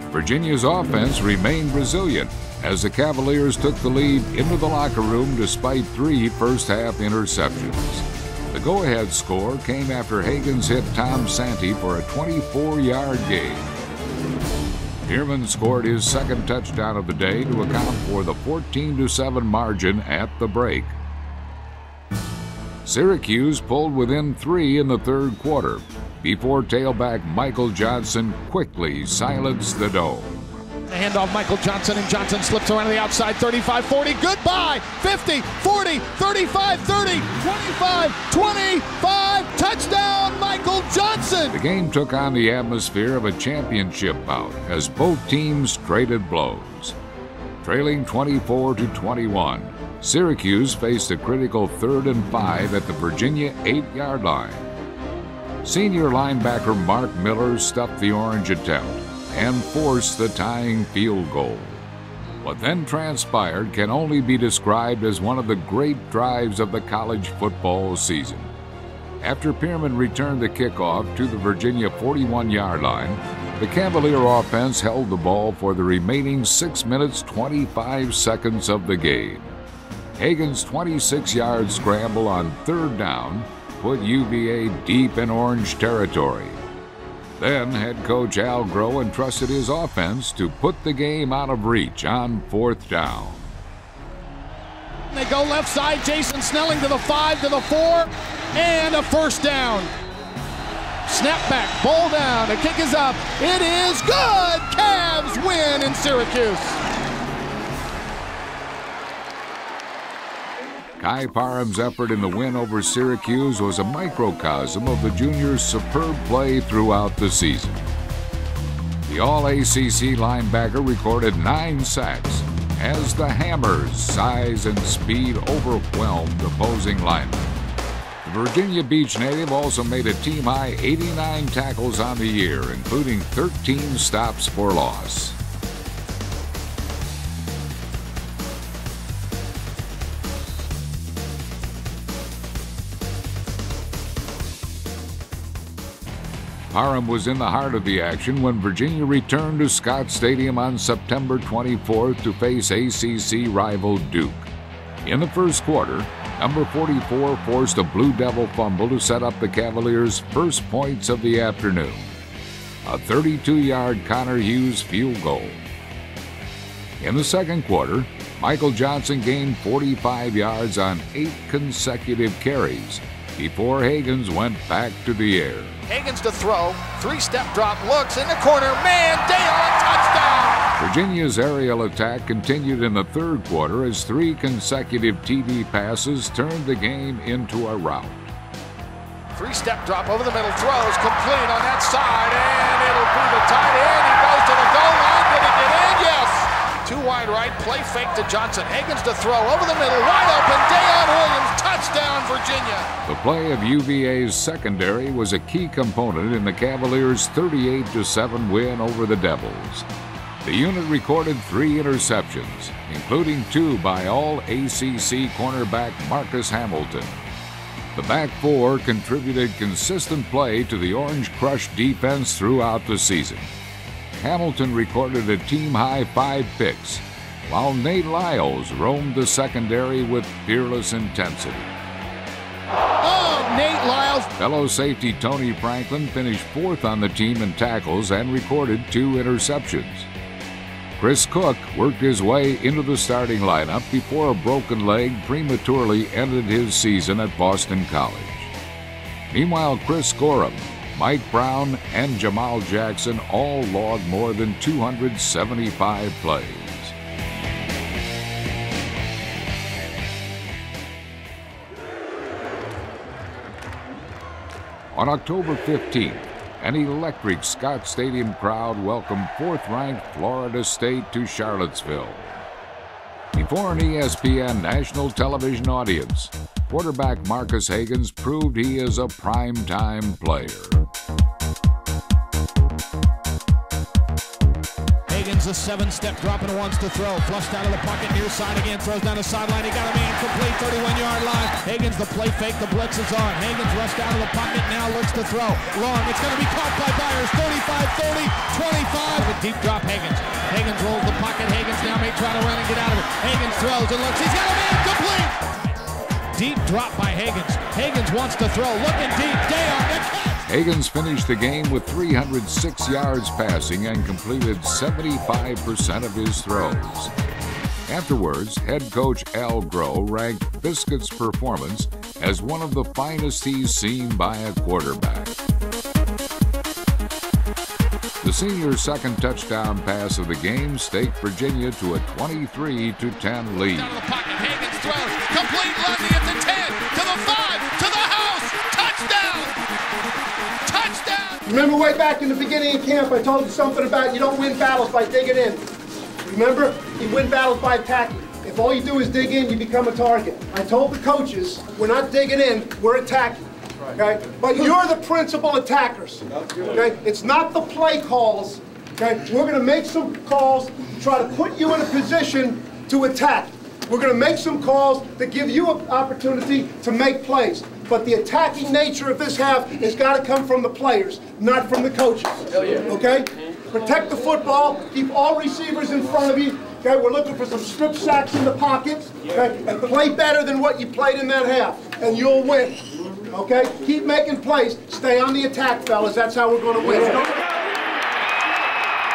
Virginia's offense remained resilient as the Cavaliers took the lead into the locker room despite three first half interceptions. The go ahead score came after Hagans hit Tom Santi for a 24 yard gain. Pearman scored his second touchdown of the day to account for the 14 7 margin at the break. Syracuse pulled within three in the third quarter before tailback Michael Johnson quickly silenced the Dome. The handoff Michael Johnson, and Johnson slips around the outside 35 40. Goodbye! 50, 40, 35, 30, 25, 25. Touchdown, Michael Johnson! The game took on the atmosphere of a championship bout as both teams traded blows. Trailing 24 to 21, Syracuse faced a critical third and five at the Virginia eight yard line. Senior linebacker Mark Miller stuffed the orange attempt and force the tying field goal. What then transpired can only be described as one of the great drives of the college football season. After Pearman returned the kickoff to the Virginia 41 yard line, the Cavalier offense held the ball for the remaining 6 minutes 25 seconds of the game. Hagans' 26 yard scramble on third down put UVA deep in orange territory. Then head coach Al Groh entrusted his offense to put the game out of reach on fourth down. They go left side, Jason Snelling to the five, to the four, and a first down. Snap back, ball down, the kick is up. It is good. Cavs win in Syracuse. Kai Parham's effort in the win over Syracuse was a microcosm of the juniors' superb play throughout the season. The All ACC linebacker recorded nine sacks as the Hammers' size and speed overwhelmed opposing linemen. The Virginia Beach native also made a team high 89 tackles on the year, including 13 stops for loss. Parham was in the heart of the action when Virginia returned to Scott Stadium on September 24th to face ACC rival Duke. In the first quarter, number 44 forced a Blue Devil fumble to set up the Cavaliers' first points of the afternoon. A 32 yard Connor Hughes field goal. In the second quarter, Michael Johnson gained 45 yards on eight consecutive carries before Hagans went back to the air. Hagans to throw, three step drop, looks in the corner, man, Deyon, touchdown! Virginia's aerial attack continued in the third quarter as three consecutive TD passes turned the game into a rout. Three step drop over the middle, throws complete on that side, and it'll be the tight end. Wide right, play fake to Johnson. Higgins to throw over the middle, wide open. Deyon Williams, touchdown, Virginia. The play of UVA's secondary was a key component in the Cavaliers' 38 7 win over the Devils. The unit recorded three interceptions, including two by all ACC cornerback Marcus Hamilton. The back four contributed consistent play to the Orange Crush defense throughout the season. Hamilton recorded a team high five picks, while Nate Lyles roamed the secondary with fearless intensity. Oh, Nate Lyles! Fellow safety Tony Franklin finished fourth on the team in tackles and recorded two interceptions. Chris Cook worked his way into the starting lineup before a broken leg prematurely ended his season at Boston College. Meanwhile, Chris Gorham Mike Brown, and Jamal Jackson all logged more than 275 plays. On October 15th, an electric Scott Stadium crowd welcomed fourth ranked Florida State to Charlottesville. Before an ESPN national television audience, quarterback Marques Hagans proved he is a prime-time player. Hagans a seven-step drop and wants to throw. Flushed out of the pocket near side again. Throws down the sideline. He got a man complete 31-yard line. Hagans the play fake. The blitz is on. Hagans rushed out of the pocket. Now looks to throw. Long. It's going to be caught by Byers. 35, 30, 25. A deep drop. Hagans. Hagans rolls the pocket. Hagans now may try to run and get out of it. Hagans throws and looks. He's got a man complete. Deep drop by Hagans. Hagans wants to throw. Looking deep. Deyon the Hagans finished the game with 306 yards passing and completed 75% of his throws. Afterwards, head coach Al Groh ranked Biscuit's performance as one of the finest he's seen by a quarterback. The senior's second touchdown pass of the game staked Virginia to a 23 10 lead. Remember way back in the beginning of camp, I told you something about you don't win battles by digging in. Remember? You win battles by attacking. If all you do is dig in, you become a target. I told the coaches, we're not digging in, we're attacking. Okay? But you're the principal attackers. Okay? It's not the play calls. Okay? We're going to make some calls to try to put you in a position to attack. We're going to make some calls to give you an opportunity to make plays. But the attacking nature of this half has got to come from the players, not from the coaches. Okay? Protect the football. Keep all receivers in front of you. Okay, we're looking for some strip sacks in the pockets. Okay, and play better than what you played in that half, and you'll win. Okay, keep making plays. Stay on the attack, fellas. That's how we're going to win.